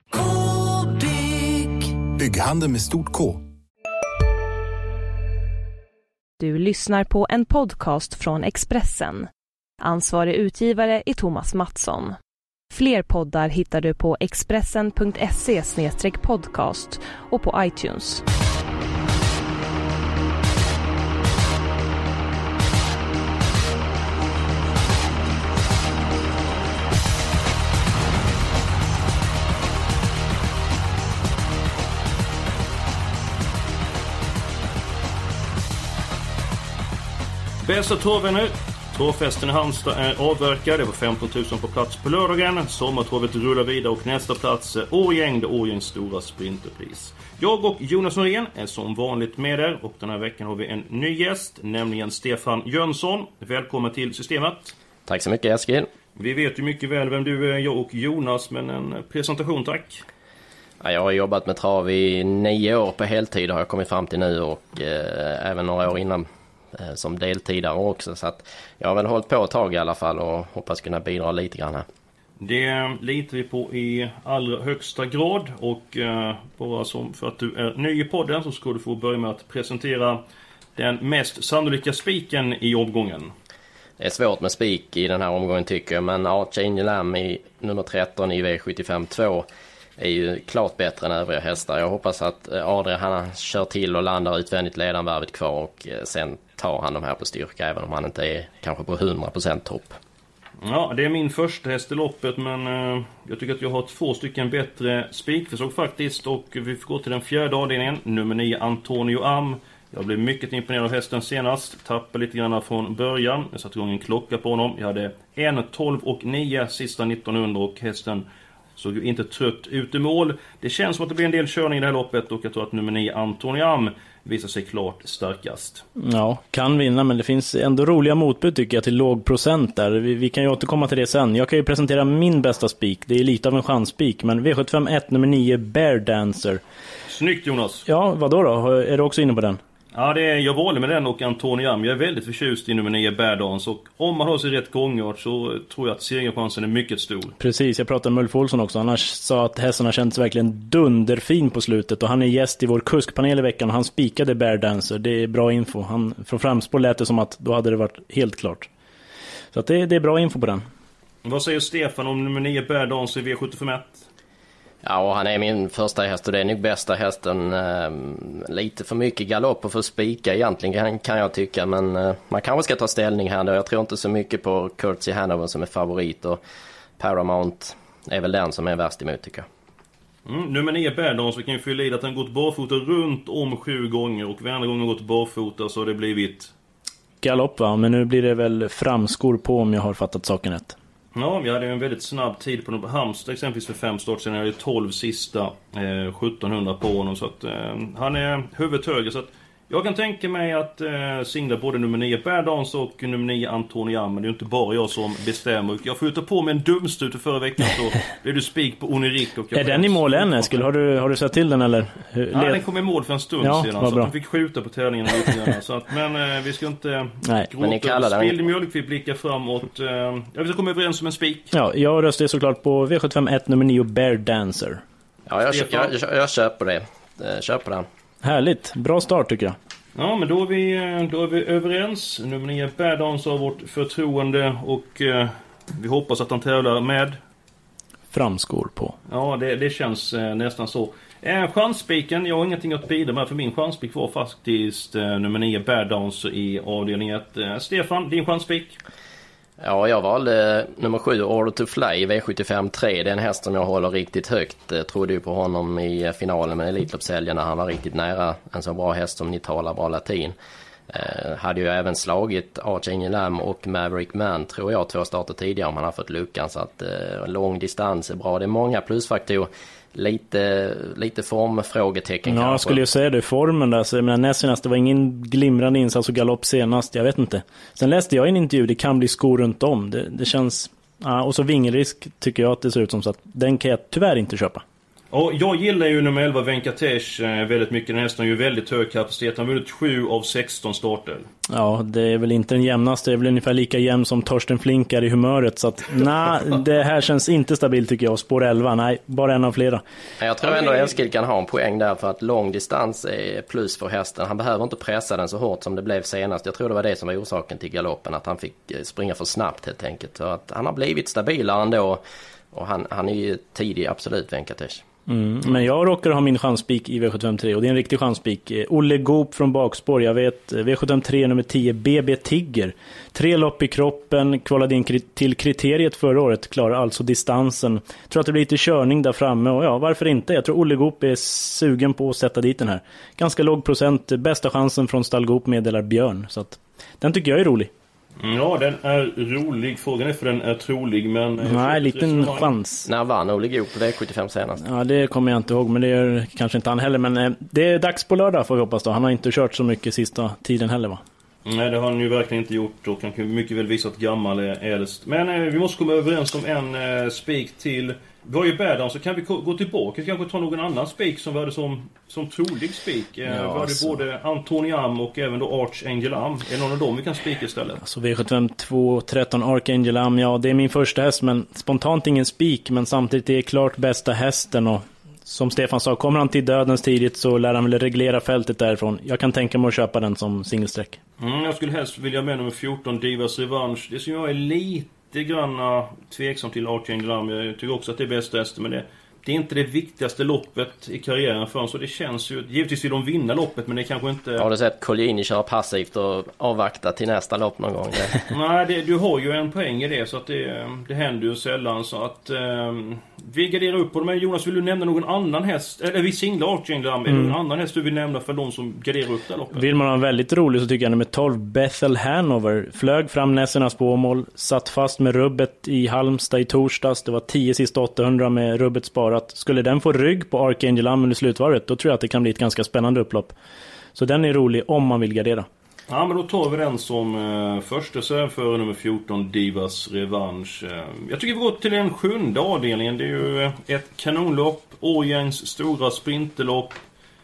K-bygg. Bygghandeln med stort K. Du lyssnar på en podcast från Expressen. Ansvarig utgivare är Thomas Mattsson. Fler poddar hittar du på expressen.se podcast och på iTunes. Bästa torvvänner! Tråvfesten i Halmstad är avverkad. Det var 15 000 på plats på lördagen. Sommartåget rullar vidare och nästa plats är Årgäng, det Årgängs stora sprinterpris. Jag och Jonas Norén är som vanligt med er och den här veckan har vi en ny gäst, nämligen Stefan Jönsson. Välkommen till Systemet. Tack så mycket Eskil. Vi vet ju mycket väl vem du är, jag och Jonas, men en presentation tack. Jag har jobbat med trav i nio år på heltid har jag kommit fram till nu och eh, även några år innan som deltidare också. Så att jag har väl hållit på ett tag i alla fall och hoppas kunna bidra lite grann här. Det litar vi på i allra högsta grad och eh, bara som för att du är ny i podden så ska du få börja med att presentera den mest sannolika spiken i omgången. Det är svårt med spik i den här omgången tycker jag men Archangel Lam i nummer 13 i V75 2 är ju klart bättre än övriga hästar. Jag hoppas att eh, Adrian han kör till och landar utvändigt ledanvarvet kvar och sen tar han de här på styrka även om han inte är kanske på 100% topp. Ja, det är min första häst i loppet men eh, jag tycker att jag har två stycken bättre spikförsök faktiskt och vi får gå till den fjärde avdelningen. Nummer 9 Antonio Am. Jag blev mycket imponerad av hästen senast. Tappade lite grann från början. Jag satte igång en klocka på honom. Jag hade 1, 12 och 9 sista 1900 och hästen såg ju inte trött ut i mål. Det känns som att det blir en del körning i det här loppet och jag tror att nummer 9 Antonio Am visar sig klart starkast. Ja, kan vinna men det finns ändå roliga motbud tycker jag till låg procent där. Vi, vi, kan ju återkomma till det sen. Jag kan ju presentera min bästa spik. Det är lite av en chansspik men V751 nummer 9 Bear Dancer. Snyggt Jonas! Ja, vad då? Är du också inne på den? Ja, det är, jag valde med den och Antonio Am. Jag är väldigt förtjust i nummer 9 Bärdans och om man har sig rätt gångart så tror jag att segerchansen är mycket stor. Precis, jag pratade med Ulf Olsson också. Han sa att hästarna kändes verkligen dunderfin på slutet och han är gäst i vår kuskpanel i veckan och han spikade Bear Dancer. Det är bra info. Han, från framspår lät det som att då hade det varit helt klart. Så att det, det är bra info på den. Vad säger Stefan om nummer 9 Bear Dancer i V751? Ja, och han är min första häst och det är nog bästa hästen. Eh, lite för mycket galopp och för spika egentligen kan, jag tycka. Men eh, man kanske ska ta ställning här då. Jag tror inte så mycket på Curtsy Hanover som är favorit. Och Paramount är väl den som är värst emot tycker jag. Mm, nummer 9 Berdons, vi kan ju fylla i att han gått barfota runt om sju gånger och varje gång han gått barfota så har det blivit... Galopp va, men nu blir det väl framskor på om jag har fattat saken rätt. Ja, vi hade ju en väldigt snabb tid på Halmstad exempelvis för fem start sen. Jag hade 12 sista eh, 1700 på honom. Så att eh, han är huvudet högre. Så att jag kan tänka mig att eh, singla både nummer 9 Berdans och nummer 9 Antoniam. Men det är inte bara jag som bestämmer. Jag får ju ta på mig en dumstut förra veckan så blev du spik på Onirik. Och är den i mål än Eskil? Har du, har du sett till den eller? Hur, ja, den kom i mål för en stund ja, sedan. Så bra. att de fick skjuta på tävlingen lite grann. Så att, men eh, vi ska inte Nej. gråta spilld mjölk. Vi blickar framåt. Eh, ja, vi ska komma överens om en spik. Ja, jag röstar såklart på V751 nummer 9 Bear Dancer. Ja, jag, jag, jag, jag köper det. Eh, köper den. Härligt. Bra start tycker jag. Ja, men då är vi, då är vi överens. Nummer 9 Berdans har vårt förtroende och eh, vi hoppas att han tävlar med... Framskor på. Ja, det, det känns eh, nästan så. Eh, chansspiken, jag har ingenting att bidra med för min chanspik var faktiskt eh, nummer 9 Berdans i avdelning 1. Eh, Stefan, din chanspik? Ja, jag valde eh, nummer sju, Order to Fly, V75 3. Det är en häst som jag håller riktigt högt. Jag trodde ju på honom i eh, finalen med Elitloppshelgen när han var riktigt nära en så bra häst som ni talar bra latin. Eh, hade ju även slagit Archangel Lam och Maverick Man tror jag två starter tidigare om han har fått luckan. Så att eh, lång distans är bra. Det är många plusfaktorer lite, lite formfrågetecken Ja, kanske. jag skulle ju säga det. Formen där. Så jag menar, näst senast, det var ingen glimrande insats och galopp senast. Jag vet inte. Sen läste jag en intervju, det kan bli skor runt om. Det, det känns Ja, och så vingelrisk tycker jag att det ser ut som så att den kan jag tyvärr inte köpa. Och jag gillar ju nummer 11 Venkatesh eh, väldigt mycket. Den hästen har ju väldigt hög kapacitet. Han har vunnit 7 av 16 starter. Ja, det är väl inte den jämnaste. Det är väl ungefär lika jämn som Torsten Flink är i humöret. Så att nej, det här känns inte stabilt tycker jag. Spår 11, nej, bara en av flera. Jag tror ändå Eskil kan ha en poäng där för att lång distans är plus för hästen. Han behöver inte pressa den så hårt som det blev senast. Jag tror det var det som var orsaken till galoppen. Att han fick eh, springa för snabbt helt enkelt. Så att han har blivit stabilare ändå. Och han, han är ju tidig, absolut, Venkatesh. Mm. Men jag råkar ha min chanspik i V753 och det är en riktig chanspik. Eh, Olle Goop från bakspår, jag vet. Eh, V753 nummer 10, BB Tigger. Tre lopp i kroppen, kvalade in till kriteriet förra året, klarar alltså distansen. Tror att det blir lite körning där framme och ja, varför inte? Jag tror Olle Goop är sugen på att sätta dit den här. Ganska låg procent, bästa chansen från stall Goop meddelar Björn. Så att, den tycker jag är rolig. Ja, den är rolig. Frågan är för den är trolig, men... Nej, liten chans. När vann Olle Goop på V75 senast? Ja, det kommer jag inte ihåg, men det gör kanske inte han heller. Men eh, det är dags på lördag får vi hoppas då. Han har inte kört så mycket sista tiden heller va? Nej, det har han ju verkligen inte gjort och han kan mycket väl visa att gammal är äldst. Men eh, vi måste komma överens om en eh, spik till vi har ju Bärdaren, så kan vi gå tillbaka och kanske ta någon annan spik som vi hade som, som trolig spik. Eh, ja, vi hade alltså. både Antoni Am och även då Archangel Am. Är det någon av dem vi kan spika istället? Alltså V75 2, 13 Archangel Am, ja det är min första häst men spontant ingen spik men samtidigt är det klart bästa hästen och som Stefan sa, kommer han till dödens tidigt så lär han väl reglera fältet därifrån. Jag kan tänka mig att köpa den som singelsträck. Mm, jag skulle helst vilja med nummer 14, Divas Revanche. Det som jag är lite lite grann tveksam till Archangel Arm. Jag tycker också att det är bästa hästen, men det, det är inte det viktigaste loppet i karriären för honom. Så det känns ju... Givetvis vill de vinna loppet men det kanske inte... Har du sett Colgjini köra passivt och avvakta till nästa lopp någon gång? Nej, det, du har ju en poäng i det så att det, det händer ju sällan så att... Um, vi garderar upp på dem. Jonas, vill du nämna någon annan häst? Eller vi singlar Archangel mm. Är det någon annan häst du vill nämna för de som garderar upp det loppet? Vill man ha en väldigt rolig så tycker jag nummer 12, Bethel Hanover. Flög fram Nässernas spåmål, satt fast med rubbet i Halmstad i torsdags. Det var 10 sista 800 med rubbet sparat. Skulle den få rygg på Archangel Am under slutvarvet, då tror jag att det kan bli ett ganska spännande upplopp. Så den är rolig om man vill gardera. Ja men då tar vi den som eh, första serv för nummer 14 Divas revansch. Eh, jag tycker vi går till den sjunde avdelningen. Det är ju eh, ett kanonlopp. Årjängs stora sprinterlopp.